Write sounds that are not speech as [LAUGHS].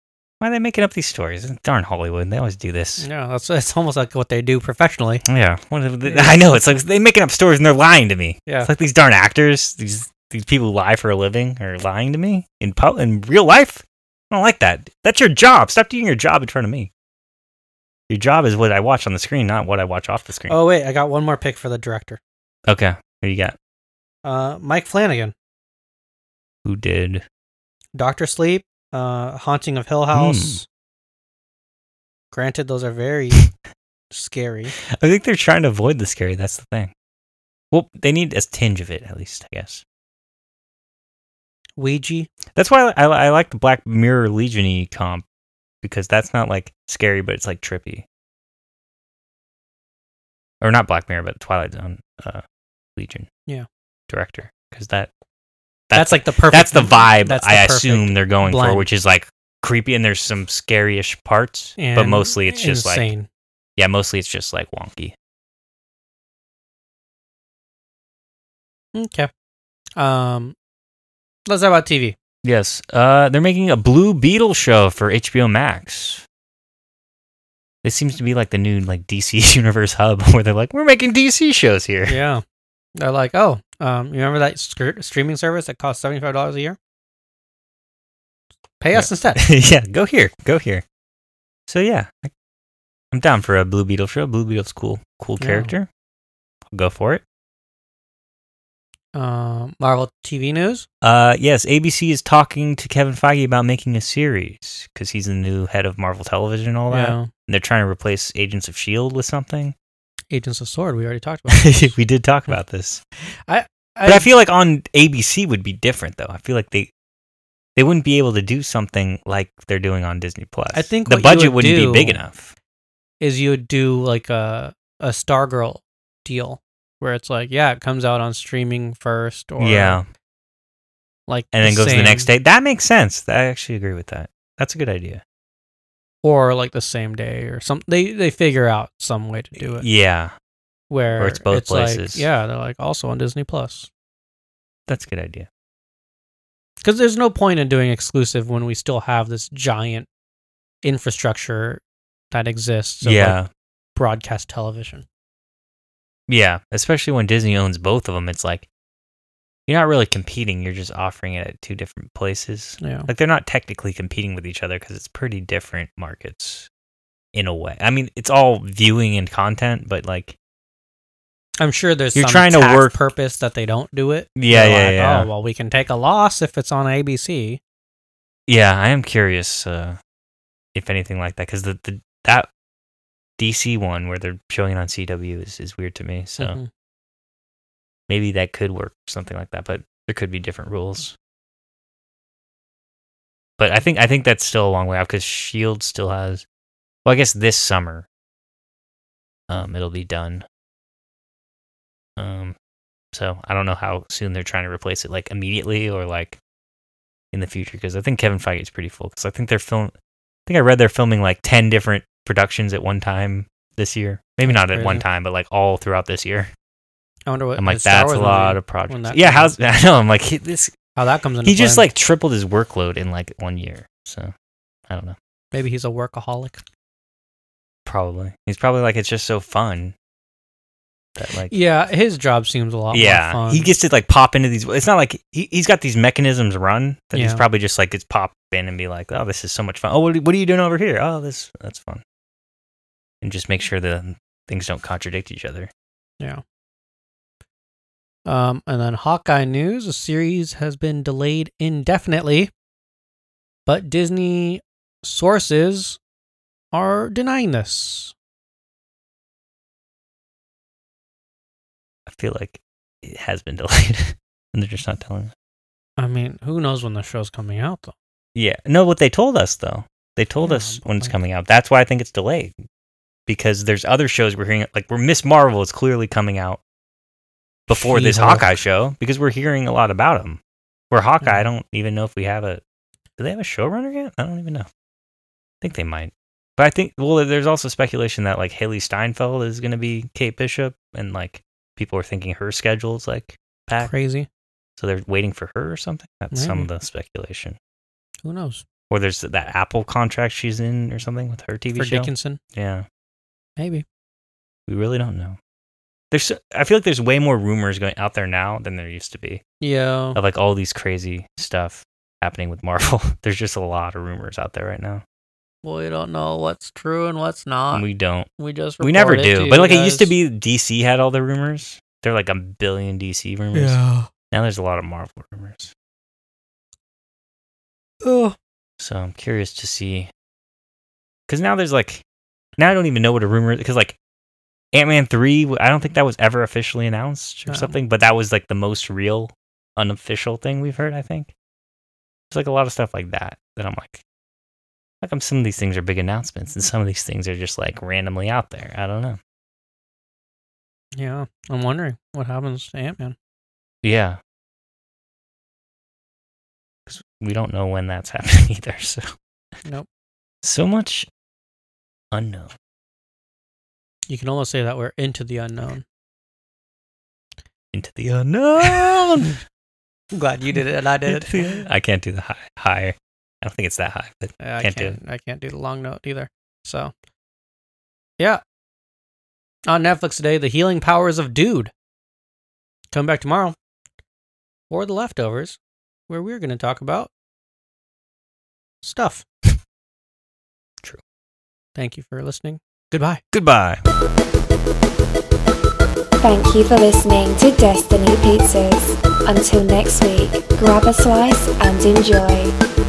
Why are they making up these stories? Darn Hollywood, they always do this. Yeah, that's, that's almost like what they do [LAUGHS] professionally. Yeah, what if they- I know. It's like they making up stories and they're lying to me. Yeah. it's like these darn actors, these these people who lie for a living are lying to me in pub in real life. I don't like that. That's your job. Stop doing your job in front of me. Your job is what I watch on the screen, not what I watch off the screen. Oh, wait, I got one more pick for the director. Okay, who you got? Uh, Mike Flanagan, Who did? Doctor Sleep, uh, Haunting of Hmm. Hill House. Granted, those are [LAUGHS] very scary. I think they're trying to avoid the scary. That's the thing. Well, they need a tinge of it at least, I guess. Ouija. That's why I, I like the Black Mirror Legion comp because that's not like scary, but it's like trippy. Or not Black Mirror, but Twilight Zone uh, Legion. Yeah. Director, because that That's, like the perfect. that's the vibe that's the I perfect assume they're going for, blend. which is like creepy and there's some scary-ish parts, but and mostly it's just like insane. yeah, mostly it's just like wonky. Okay. Um, let's talk about [LAUGHS] TV. Yes, uh, they're making a Blue Beetle show for HBO Max. This seems to be like the new like DC [LAUGHS] Universe hub where they're like, we're making DC shows here. Yeah, they're like, oh, um, you remember that sc- streaming service that costs seventy five dollars a year? Pay us [LAUGHS] instead. [LAUGHS] yeah, go here, go here. So yeah, I- I'm down for a Blue Beetle show. Blue Beetle's cool, cool Yeah. character. I'll go for it. Um, Marvel TV news. Uh, yes, ABC is talking to Kevin Feige about making a series because he's the new head of Marvel Television and all that. Yeah. E And they're trying to replace Agents of Shield with something. [LAUGHS] Agents of Sword. We already talked about. it. we did talk about this, but I- I feel like on ABC would be different though. I feel like they they wouldn't be able to do something like they're doing on Disney Plus. I think the what you budget would wouldn't do- be big enough. is you would do like a a Stargirl deal where it's like, yeah, it comes out on streaming first, or yeah, like and then the goes the same- next day. That makes sense. I actually agree with that. That's a good idea. or like the same day or some. They they figure out some way to do it Yeah, where it's both like- places. yeah, they're like also on Disney Plus that's a good idea. because there's no point in doing exclusive when we still have this giant infrastructure that exists. Of yeah, like, broadcast television. yeah. Especially when Disney owns both of them, it's like you're not really competing. You're just offering it at two different places. Yeah. like they're not technically competing with each other because it's pretty different markets in a way i mean it's all viewing and content but like I'm sure there's You're some trying to tax work- purpose that they don't do it. Yeah, They're yeah, like, yeah. Oh well, we can take a loss if it's on ABC. yeah i am curious uh if anything like that because the, the that dc one where they're showing it on cw is, is weird to me so Mhm. maybe that could work something like that but there could be different rules but i think i think that's still a long way out because shield E still has well i guess this summer um it'll be done um so i don't know how soon they're trying to replace it like immediately or like in the future because i think kevin feige's pretty full because i think they're film i think i read they're filming like 10 different productions at one time this year maybe not at one crazy. time but like all throughout this year I wonder what I'm like, the Star that's Wars a movie- lot when of projects. that Yeah, comes how's [LAUGHS] I know. I'm like, he, this. how that comes into He just play. like tripled his workload in like one year. So I don't know. maybe he's a workaholic. Probably he's probably like it's just so fun that like Yeah, his job seems a lot yeah more fun. he gets to like pop into these. It's not like he he's got these mechanisms run that he's Yeah. probably just like it's pop in and be like, oh, this is so much fun. Oh, what are, what are you doing over here? Oh, this that's fun. And just make sure the things don't contradict each other. yeah. Um, and then Hawkeye news: the series has been delayed indefinitely, but Disney sources are denying this. I feel like it has been delayed, [LAUGHS] and they're just not telling. us. I mean, who knows when the show's coming out though? Yeah. No, what they told us though. They told Yeah, us but, when it's like- coming out. That's why I think it's delayed. Because there's other shows we're hearing like where Miss Marvel is clearly coming out before this She-Hulk. Hawkeye show because we're hearing a lot about him. Where Hawkeye, Yeah. I don't even know if we have a do they have a showrunner yet? I don't even know. I think they might. But I think well there's also speculation that like Haley Steinfeld is gonna be Kate Bishop and like people are thinking her schedule's like packed. Crazy. So they're waiting for her or something. That's some of the speculation Who knows? or there's that Apple contract she's in or something with her TV For show. Dickinson, Yeah, maybe. we really don't know. There's, so- I feel like there's way more rumors going out there now than there used to be Yeah. of like all these crazy stuff happening with Marvel. [LAUGHS] there's just a lot of rumors out there right now. we don't know what's true and what's not. And we don't, We just we never report it Uh, to do. you But like it used to guys. be, DC had all the rumors. There are like a billion DC rumors. Yeah. Now there's a lot of Marvel rumors. Oh. So I'm curious to see. Because now there's like, now I don't even know what a rumor is. Because like, Ant Man 3, w- I don't think that was ever officially announced or No. something, but that was like the most real, unofficial thing we've heard, I think. There's like a lot of stuff like that that I'm like, how come some of these things are big announcements and some of these things are just like randomly out there? I don't know. Yeah. I'm wondering what happens to Ant Man. Yeah. 'Cause we don't know when that's [LAUGHS] happening either. So, Nope. so much unknown. You can almost say that we're into the unknown. into the unknown. I'm glad you did it and I [LAUGHS] Into- [LAUGHS] I can't do the high, high. I don't think it's that high, but I Can't can't, do I can't do the long note either. So Yeah. On Netflix today, The Healing Powers of Dude. Come back tomorrow. Or the leftovers, where we're gonna talk about stuff. True. Thank you for listening. Goodbye. goodbye. Thank you for listening to Destiny Pizzas. Until next week, grab a slice and enjoy.